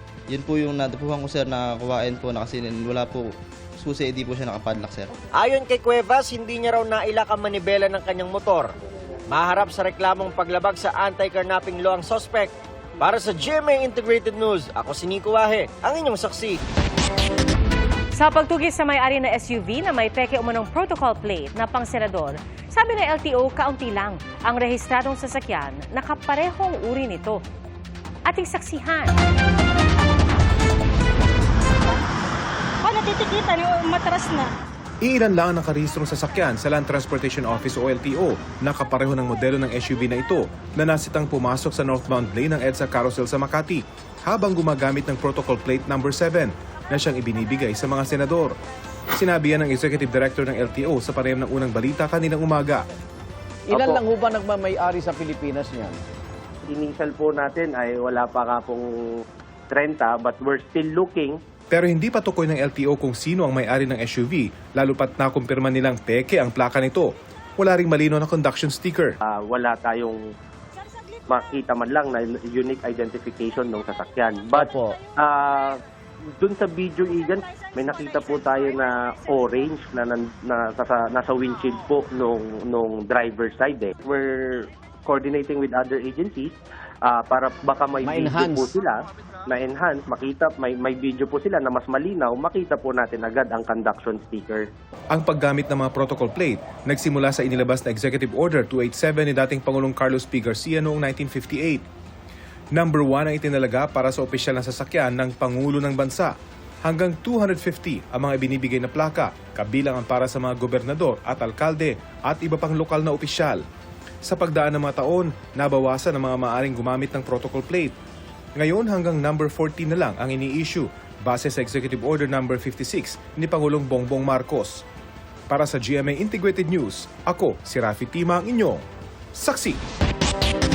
Yun po yung natipuhan ko sir na kuwain po na kasi wala po susi, hindi po siya nakapadlock sir. Ayon kay Cuevas, hindi niya raw nailak ang manibela ng kanyang motor. Maharap sa reklamong paglabag sa anti-carnapping law ang suspect. Para sa GMA Integrated News, ako si Nico Wahe, ang inyong saksi. Sa pagtugis sa may-ari na SUV na may peke umanong protocol plate na pang senador, sabi ng LTO kaunti lang ang rehistradong sasakyan na kaparehong uri nito. Ating saksihan. Titikitan yung matras na? Iilan lang ang nakarehistrong sasakyan sa Land Transportation Office o LTO na kapareho ng modelo ng SUV na ito na nasitang pumasok sa northbound lane ng EDSA Carousel sa Makati habang gumagamit ng protocol plate number 7 na siyang ibinibigay sa mga senador. Sinabi yan ng Executive Director ng LTO sa panayam ng unang balita kaninang umaga. Ilan lang ho ba nagmamay-ari sa Pilipinas niyan? Initial po natin ay wala pa nga pong 30 but we're still looking Pero hindi pa tukoy ng LTO kung sino ang may-ari ng SUV, lalo pat nakumpirma nilang peke ang plaka nito. Wala ring malino na conduction sticker. Ah, wala tayong makita man lang na unique identification ng sasakyan. But ah dun sa video Igan, may nakita po tayo na orange na, na, na nasa, nasa windshield po nung nung driver side eh. We're coordinating with other agencies ah, para baka may video Ma-enhance. po sila na enhance, makita may may video po sila na mas malinaw, makita po natin agad ang conduction sticker. Ang paggamit ng mga protocol plate nagsimula sa inilabas na Executive Order 287 ni dating Pangulong Carlos P. Garcia noong 1958. Number 1 ang itinalaga para sa opisyal na sasakyan ng Pangulo ng Bansa. Hanggang 250 ang mga binibigay na plaka, kabilang ang para sa mga gobernador at alkalde at iba pang lokal na opisyal. Sa pagdaan ng mga taon, nabawasan ang mga maaring gumamit ng protocol plate. Ngayon hanggang number 14 na lang ang ini-issue base sa Executive Order number 56 ni Pangulong Bongbong Marcos. Para sa GMA Integrated News, ako si Rafi Tima ang inyong saksi.